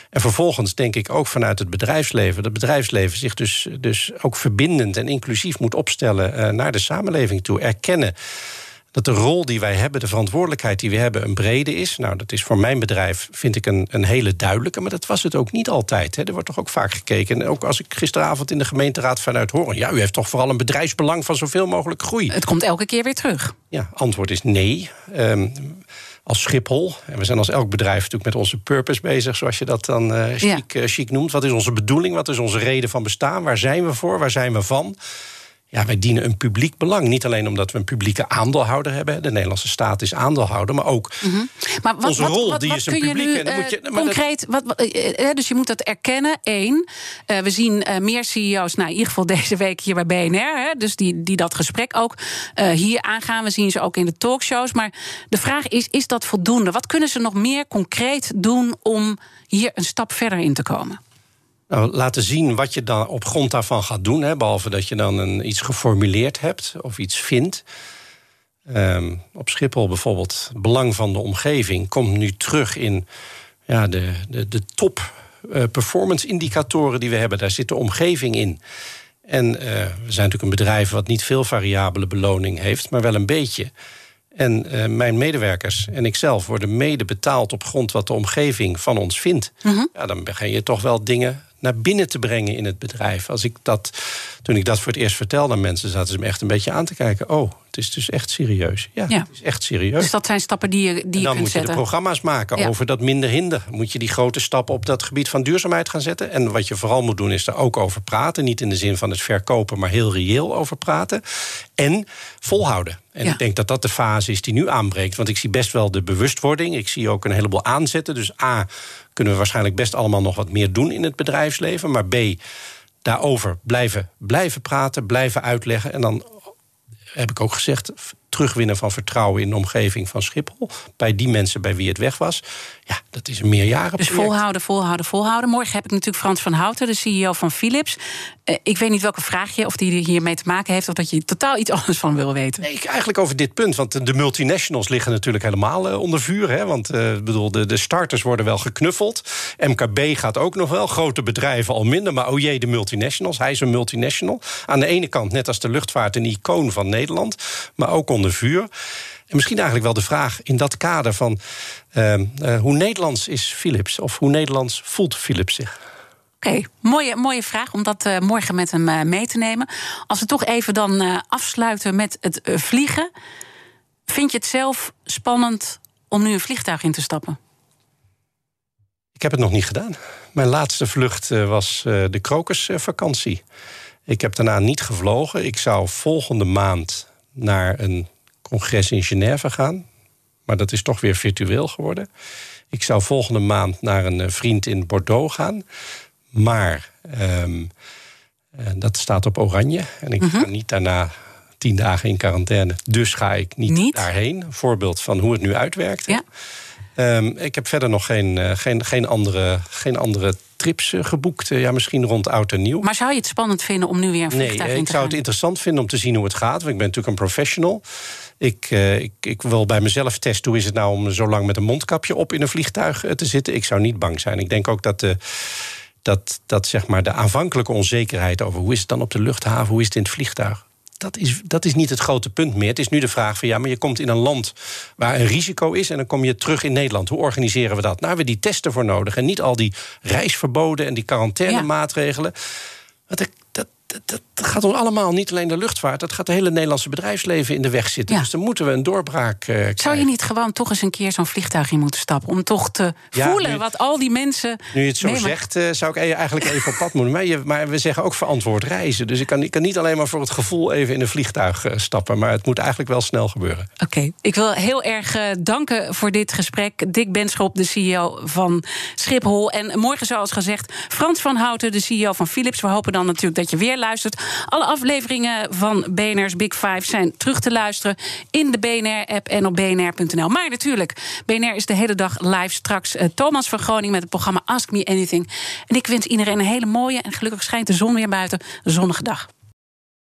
En vervolgens denk ik ook vanuit het bedrijfsleven... dat bedrijfsleven zich dus, dus ook verbindend en inclusief moet opstellen... Uh, naar de samenleving toe. Erkennen dat de rol die wij hebben, de verantwoordelijkheid die we hebben, een brede is. Nou, dat is voor mijn bedrijf, vind ik, een, een hele duidelijke. Maar dat was het ook niet altijd. Hè. Er wordt toch ook vaak gekeken. En ook als ik gisteravond in de gemeenteraad vanuit hoor... ja, u heeft toch vooral een bedrijfsbelang van zoveel mogelijk groei. Het komt elke keer weer terug. Ja, antwoord is nee. Um, als Schiphol. En we zijn als elk bedrijf natuurlijk met onze purpose bezig, zoals je dat dan uh, chic, uh, chic noemt. Wat is onze bedoeling? Wat is onze reden van bestaan? Waar zijn we voor? Waar zijn we van? Ja, wij dienen een publiek belang. Niet alleen omdat we een publieke aandeelhouder hebben. De Nederlandse staat is aandeelhouder, maar ook mm maar wat, onze rol, wat, wat, die is een publiek. en dan moet je, concreet, dat... wat, uh, dus je moet dat erkennen. Eén, uh, we zien meer CEO's, nou in ieder geval deze week hier bij BNR. Hè, dus die, die dat gesprek ook hier aangaan. We zien ze ook in de talkshows. Maar de vraag is, is dat voldoende? Wat kunnen ze nog meer concreet doen om hier een stap verder in te komen? Nou, laten zien wat je dan op grond daarvan gaat doen. Hè, behalve dat je dan een, iets geformuleerd hebt of iets vindt. Ehm, op Schiphol bijvoorbeeld, belang van de omgeving komt nu terug in ja, de, de, de top uh, performance indicatoren die we hebben. Daar zit de omgeving in. En uh, we zijn natuurlijk een bedrijf wat niet veel variabele beloning heeft, maar wel een beetje. En uh, mijn medewerkers en ikzelf worden mede betaald op grond wat de omgeving van ons vindt. Mm -hmm. Ja, dan begin je toch wel dingen naar binnen te brengen in het bedrijf. Als ik dat, toen ik dat voor het eerst vertelde aan mensen, zaten ze me echt een beetje aan te kijken. Oh, het is dus echt serieus. Ja, ja. het is echt serieus. Dus dat zijn stappen die je, die dan je kunt moet zetten. je de programma's maken ja. over dat minder hinder. Moet je die grote stappen op dat gebied van duurzaamheid gaan zetten. En wat je vooral moet doen, is er ook over praten. Niet in de zin van het verkopen, maar heel reëel over praten. En volhouden. En ja. ik denk dat dat de fase is die nu aanbreekt. Want ik zie best wel de bewustwording. Ik zie ook een heleboel aanzetten. Dus A, kunnen we waarschijnlijk best allemaal nog wat meer doen in het bedrijfsleven. Maar B, daarover blijven, blijven praten, blijven uitleggen. En dan heb ik ook gezegd, terugwinnen van vertrouwen in de omgeving van Schiphol. Bij die mensen bij wie het weg was. Ja, dat is een meerjaren. Dus volhouden, volhouden, volhouden. Morgen heb ik natuurlijk Frans van Houten, de CEO van Philips. Uh, ik weet niet welke vraag je, of die hiermee te maken heeft, of dat je totaal iets anders van wil weten. Nee, eigenlijk over dit punt. Want de multinationals liggen natuurlijk helemaal uh, onder vuur. Hè, want uh, bedoel, de, de starters worden wel geknuffeld. MKB gaat ook nog wel. Grote bedrijven al minder. Maar oh jee, de multinationals. Hij is een multinational. Aan de ene kant, net als de luchtvaart, een icoon van Nederland. Maar ook onder vuur. En misschien eigenlijk wel de vraag in dat kader van uh, hoe Nederlands is Philips? Of hoe Nederlands voelt Philips zich? Oké, mooie, mooie vraag om dat uh, morgen met hem uh, mee te nemen. Als we toch even dan uh, afsluiten met het vliegen. Vind je het zelf spannend om nu een vliegtuig in te stappen? Ik heb het nog niet gedaan. Mijn laatste vlucht was de krokusvakantie. Ik heb daarna niet gevlogen. Ik zou volgende maand naar een congres in Genève gaan. Maar dat is toch weer virtueel geworden. Ik zou volgende maand naar een vriend in Bordeaux gaan. Maar um, dat staat op oranje. En ik mm -hmm. ga niet daarna tien dagen in quarantaine. Dus ga ik niet, niet? daarheen. Een voorbeeld van hoe het nu uitwerkt. Ja. Um, ik heb verder nog geen, uh, geen, geen, andere, geen andere trips uh, geboekt. Ja, misschien rond oud en nieuw. Maar zou je het spannend vinden om nu weer een vliegtuig nee, in te ik zou het interessant vinden om te zien hoe het gaat. Want ik ben natuurlijk een professional. Ik, uh, ik, ik, wil bij mezelf testen hoe is het nou om zo lang met een mondkapje op in een vliegtuig te zitten. Ik zou niet bang zijn. Ik denk ook dat de dat, dat zeg maar de aanvankelijke onzekerheid over hoe is het dan op de luchthaven, hoe is het in het vliegtuig. Dat is, dat is niet het grote punt meer. Het is nu de vraag van ja, maar je komt in een land waar een risico is en dan kom je terug in Nederland. Hoe organiseren we dat? Nou, we hebben die testen voor nodig en niet al die reisverboden en die quarantainemaatregelen. Ja. Dat, dat, dat, dat gaat ons allemaal, niet alleen de luchtvaart... dat gaat het hele Nederlandse bedrijfsleven in de weg zitten. Ja. Dus dan moeten we een doorbraak uh, Zou je niet gewoon toch eens een keer zo'n vliegtuig in moeten stappen... om toch te ja, voelen wat al die mensen... Nu je het zo zegt, uh, zou ik eigenlijk even op pad moeten. Maar, je, maar, we zeggen ook verantwoord reizen. Dus ik kan, ik kan, niet alleen maar voor het gevoel even in een vliegtuig uh, stappen... maar het moet eigenlijk wel snel gebeuren. Oké, okay. ik wil heel erg danken voor dit gesprek. Dick Benschop, de CEO van Schiphol. En morgen, zoals gezegd, Frans van Houten, de CEO van Philips. We hopen dan natuurlijk dat je weer luistert. Alle afleveringen van BNR's Big Five zijn terug te luisteren in de BNR-app en op bnr.nl. Maar natuurlijk, BNR is de hele dag live straks. Uh, Thomas van Groningen met het programma Ask Me Anything. En ik wens iedereen een hele mooie en gelukkig schijnt de zon weer buiten. Zonnige dag.